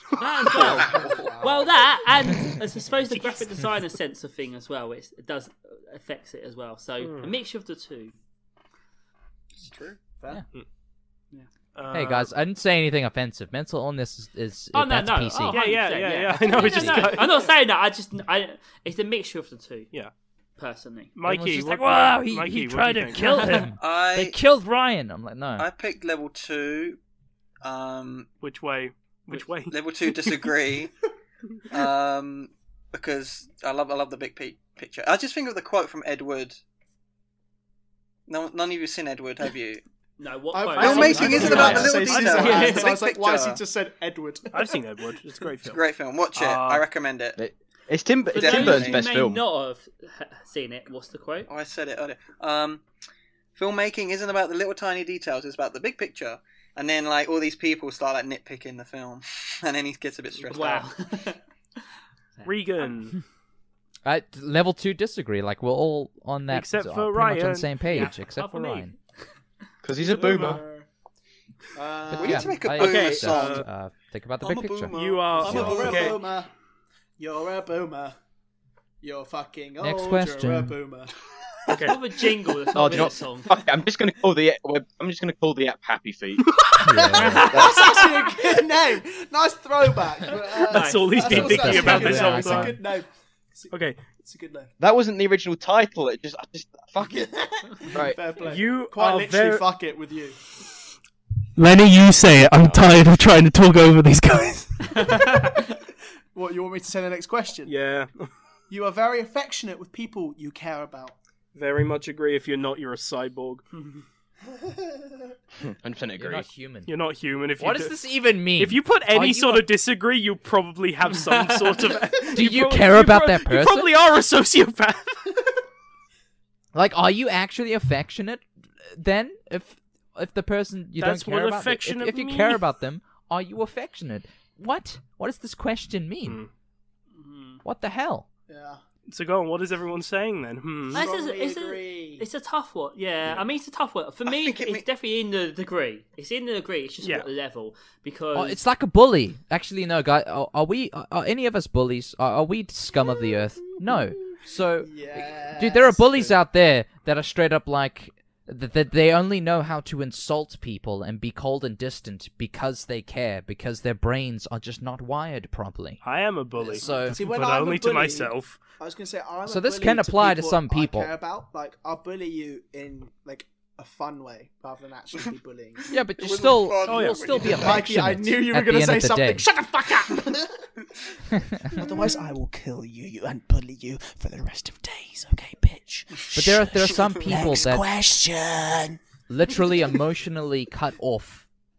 that as well. well, that and I suppose the graphic designer sense of thing as well, which does uh, affects it as well. So Hmm. a mixture of the two. Uh, hey guys, I didn't say anything offensive. Mental illness is, is Oh no, that's no, PC. oh, Yeah, yeah, 100%, yeah, yeah. I know, we just got- I'm not saying that. I just, I, it's a mixture of the two. Yeah. personally. Mikey, just what, like, "Wow, he- he Mikey, what do tried you to think? kill him." They I killed Ryan. I'm like, no. I picked level two. Um, Which way? Which way? level two disagree. um, because I love I love the big pe- picture. I just think of the quote from Ed Wood. No, none of you have seen Ed Wood, have you? No, what? I- quote? I- Filmmaking I- isn't I- about I- the little I- I- details, I- it's the I big was like, why has he picture. just said Edward? I've seen Edward. It's a great It's a film. great film. Watch it. Uh, I recommend it. It's Tim. For It's those Tim Burns' who best may film. not have h- seen it. What's the quote? Oh, I said it earlier. Um, filmmaking isn't about the little tiny details; it's about the big picture. And then, like, all these people start like nitpicking the film, and then he gets a bit stressed Wow. out. Regan. I level two disagree. Like we're all on that, Except uh, for pretty much on Ryan. the same page, Yeah, except apart for from me. Ryan. Because he's a boomer. Uh, But we need yeah, to make a I- boomer okay, song. just, uh, think about the I'm big a picture. boomer. You are- I'm Yeah. a boomer. Okay. boomer. You're a boomer. You're fucking Next old. You're a question. boomer. Okay. Have a jingle. That's Oh, not do been you a not- song. Fuck it, I'm just gonna call the app- web. I'm just gonna call the app Happy Feet. Yeah. That's actually a good name. Nice throwback. But, uh, That's all he's been also thinking actually about a good this name. whole It's time. a good name. Okay, It's a good name. that wasn't the original title. It just, I just fuck it. Hmm, right. Fair play. You quite are literally very- fuck it with you. Lenny, you say it. I'm tired of trying to talk over these guys. What you want me to say? The next question. Yeah, You are very affectionate with people you care about. very much agree. If you're not, you're a cyborg. 100 percent You're agree. not human. You're not human. If What you does do- this even mean? If you put any you sort a- of disagree, you probably have some sort of. do you prob- care you about prob- that You person? probably are a sociopath. Like, are you actually affectionate? Then, if if the person you That's don't what care about, if, affectionate if you mean. care about them, are you affectionate? What? What does this question mean? Hmm. What the hell? Yeah. so go on. What is everyone saying then? Hmm. This is- Strongly it's, agree. a, it's a tough one. Yeah, I mean, it's a tough one. For me, think it it's ma- definitely in the degree. It's in the degree. It's just Yeah. what level. Because Oh, it's like a bully. Actually, no, guy. Are, are we? Are, are any of us bullies? Are, are we scum of the earth? No. So, Yeah. dude, there are bullies out there that are straight up like that. that They only know how to insult people and be cold and distant because they care, because their brains are just not wired properly. I am a bully. So, See, when but I'm a only to bully- myself. I was gonna say I'm. So a this bully can apply to people some I people. care about like I'll bully you in like a fun way rather than actually be bullying. yeah, but you wasn't still, fun you'll when you still did be that. Mikey, affectionate. I knew you were at the gonna end say of the something. day. Shut the fuck up. Otherwise, I will kill you, you and bully you for the rest of days. Okay, bitch. But there are there are some people that question. literally emotionally cut off